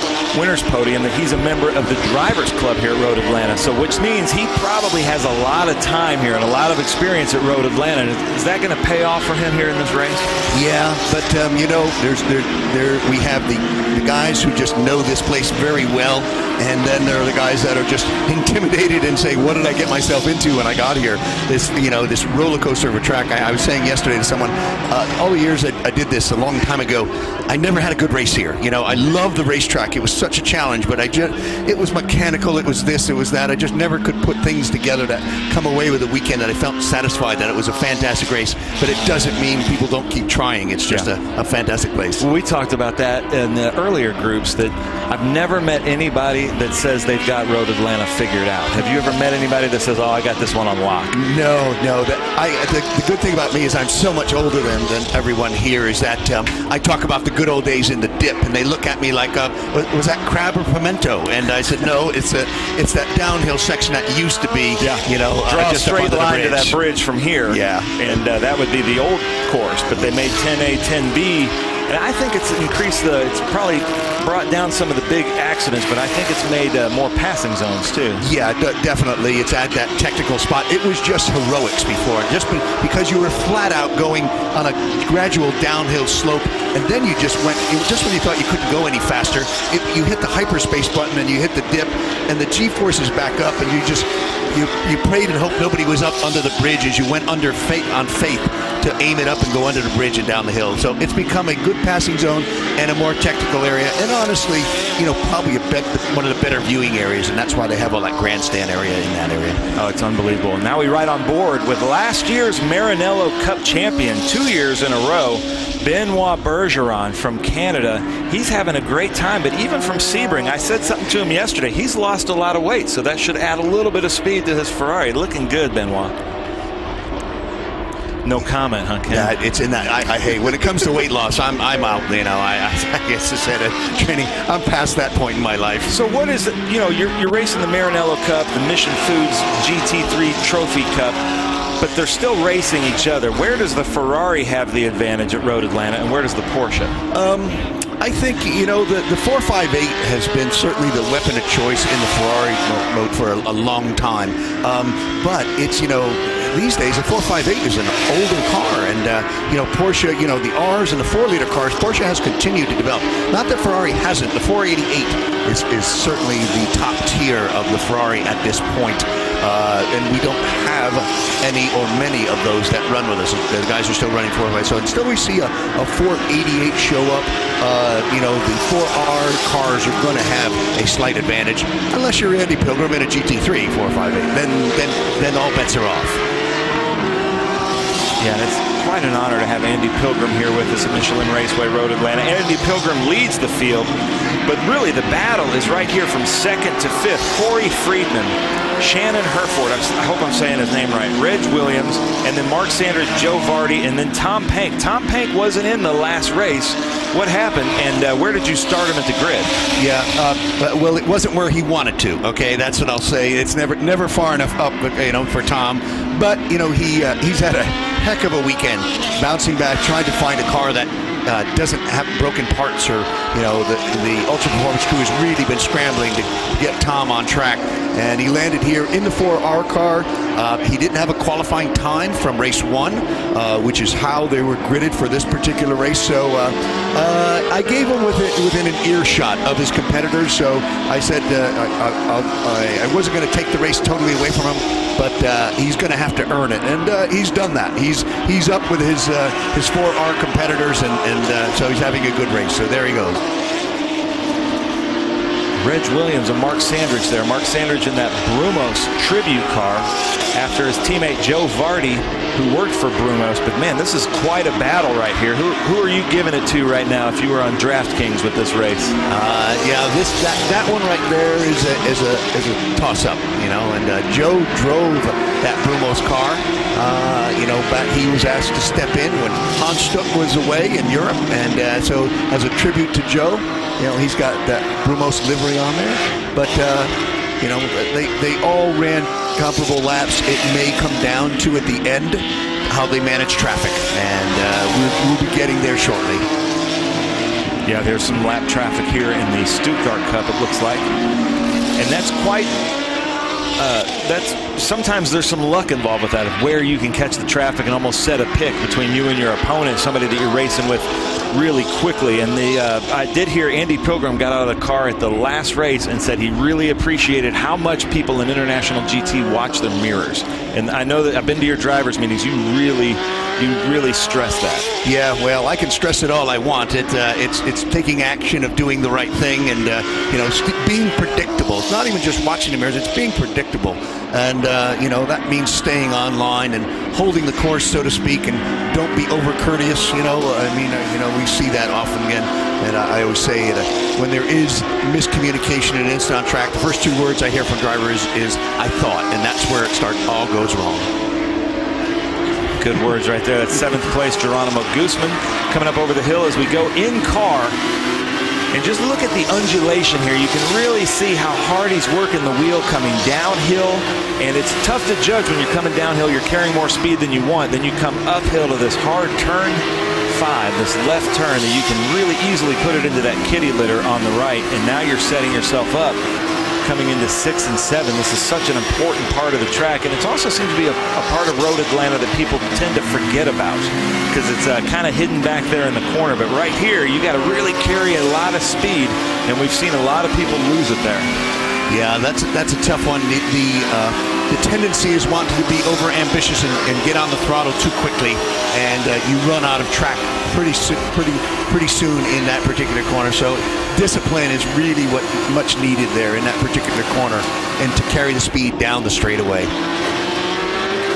winner's podium that he's a member of the drivers club here at Road Atlanta. So which means he probably has a lot of time here and a lot of experience at Road Atlanta. Is, that going to pay off for him here in this race? Yeah, but um, you know, there's there there we have the, the guys who just know this place very well, and then there are the guys that are just intimidated and say, "What did I get myself into when I got here?" This you know this roller coaster of a track. I, I was saying yesterday to someone, uh, all the years I, I did this a long time ago, I never had a good race here. You know, I love the racetrack. It was such a challenge, but I just it was mechanical. It was this. It was that. I just never could put things together to come away with a weekend that I felt satisfied that it was a fantastic race. But it doesn't mean people don't keep trying. It's just Yeah. a, a fantastic place. Well, we talked about that in the earlier groups that I've never met anybody that says they've got Road Atlanta figured out. Have you ever met anybody that says, "Oh, I got this one on lock"? No, no. That I the, the good thing about me is I'm so much older than, than everyone here. Is that um, I talk about the good old days in the dip, and they look at me like, uh, was, "Was that crab or pimento?" And I said, "No, it's a it's that downhill section that used to be, Yeah. you know, uh, Draw a just up straight the line to that bridge." bridge from here. Yeah. and uh, that would be the old course, but they made 10A, 10B, and I think it's increased the. It's probably brought down some of the big accidents, but I think it's made uh, more passing zones too. Yeah, definitely. It's at that technical spot. It was just heroics before, just be- because you were flat out going on a gradual downhill slope, and then you just went. Just when you thought you couldn't go any faster, it, you hit the hyperspace button and you hit the dip, and the G-forces back up, and you just you you prayed and hoped nobody was up under the bridge as you went under faith on faith to aim it up and go under the bridge and down the hill. So it's become a good passing zone and a more technical area, and honestly, you know, probably a bet, one of the better viewing areas, and that's why they have all that grandstand area in that area. Oh, it's unbelievable. Now we ride on board with last year's Maranello Cup champion, two years in a row, Benoit Bergeron from Canada. He's having a great time, but even from Sebring, I said something to him yesterday. He's lost a lot of weight, so that should add a little bit of speed to his Ferrari. Looking good, Benoit. No comment, huh, Ken? Yeah, it's in that. I, I hey, when it comes to weight loss, I'm I'm out. You know, I, I guess I said it. Training, I'm past that point in my life. So what is it? You know, you're, you're racing the Maranello Cup, the Mission Foods GT3 Trophy Cup, but they're still racing each other. Where does the Ferrari have the advantage at Road Atlanta, and where does the Porsche? I think you know the the 458 has been certainly the weapon of choice in the Ferrari mo- mode for a, a long time. Um, but it's you know these days, a 458 is an older car, and uh, you know Porsche, you know the R's and the four-liter cars, Porsche has continued to develop. Not that Ferrari hasn't. The 488 is, is certainly the top tier of the Ferrari at this point. Uh, and we don't have any or many of those that run with us. The guys are still running 458. So until we see a, a 488 show up, uh, you know, the 4R cars are going to have a slight advantage, unless you're Andy Pilgrim in a GT3 458. Then, then, then all bets are off. Yeah, it's quite an honor to have Andy Pilgrim here with us at Michelin Raceway Road Atlanta. Andy Pilgrim leads the field, but really the battle is right here from second to fifth. Corey Friedman, Shannon Herford, I hope I'm saying his name right, Reg Williams, and then Mark Sanders, Joe Vardy, and then Tom Pank. Tom Pank wasn't in the last race. What happened, and uh, where did you start him at the grid? Yeah, uh, well, it wasn't where he wanted to. Okay, that's what I'll say. It's never never far enough up, you know, for Tom. But you know, he uh, he's had a heck of a weekend, bouncing back, trying to find a car that uh, doesn't have broken parts or, you know, the, the Ultra Performance crew has really been scrambling to get Tom on track. And he landed here in the 4R car. Uh, he didn't have a qualifying time from race one, uh, which is how they were gridded for this particular race. So uh, uh, I gave him within, within an earshot of his competitors. So I said uh, I, I, I wasn't going to take the race totally away from him but uh, he's going to have to earn it, and he's done that. He's he's up with his his 4R competitors, and and so he's having a good race. So there he goes. Reg Williams and Mark Sandridge there. Mark Sandridge in that Brumos tribute car after his teammate Joe Vardy, who worked for Brumos. But man, this is quite a battle right here. Who, who are you giving it to right now if you were on DraftKings with this race? Uh, yeah, this that, that one right there is a is a is a toss up, you know. And uh, Joe drove that Brumos car. Uh, you know, but he was asked to step in when Hans Stuck was away in Europe, and uh, so as a tribute to Joe, you know, he's got that Brumos livery on there. But, uh, you know, they, they all ran comparable laps. It may come down to, at the end, how they manage traffic. And uh, we'll, we'll be getting there shortly. Yeah, there's some lap traffic here in the Stuttgart Cup, it looks like. And that's quite uh, that's sometimes there's some luck involved with that of where you can catch the traffic and almost set a pick between you and your opponent, somebody that you're racing with really quickly. And the uh, I did hear Andy Pilgrim got out of the car at the last race and said he really appreciated how much people in International GT watch their mirrors. And I know that I've been to your drivers meetings. You really, you really stress that. Yeah, well, I can stress it all I want. It, uh, it's it's taking action of doing the right thing and uh, you know being predictable. It's not even just watching the mirrors; it's being predictable. And uh, you know that means staying online and holding the course, so to speak, and don't be over courteous. You know, I mean, uh, you know, we see that often again. And I, I always say that when there is miscommunication and instant on track, the first two words I hear from drivers is "I thought," and that's where it starts. All goes wrong. Good words right there. That's seventh place Geronimo Guzman coming up over the hill as we go in car and just look at the undulation here. You can really see how hard he's working the wheel coming downhill. And it's tough to judge when you're coming downhill. You're carrying more speed than you want. Then you come uphill to this hard turn five, this left turn that you can really easily put it into that kitty litter on the right. And now you're setting yourself up coming into six and seven. This is such an important part of the track, and it also seems to be a, a part of Road Atlanta that people tend to forget about because it's uh, kind of hidden back there in the corner. But right here, you got to really carry a lot of speed, and we've seen a lot of people lose it there. Yeah, that's that's a tough one. The the, uh, the tendency is wanting to be over ambitious and, and, get on the throttle too quickly, and uh, you run out of track pretty pretty pretty soon in that particular corner. So discipline is really what much needed there in that particular corner, and to carry the speed down the straightaway.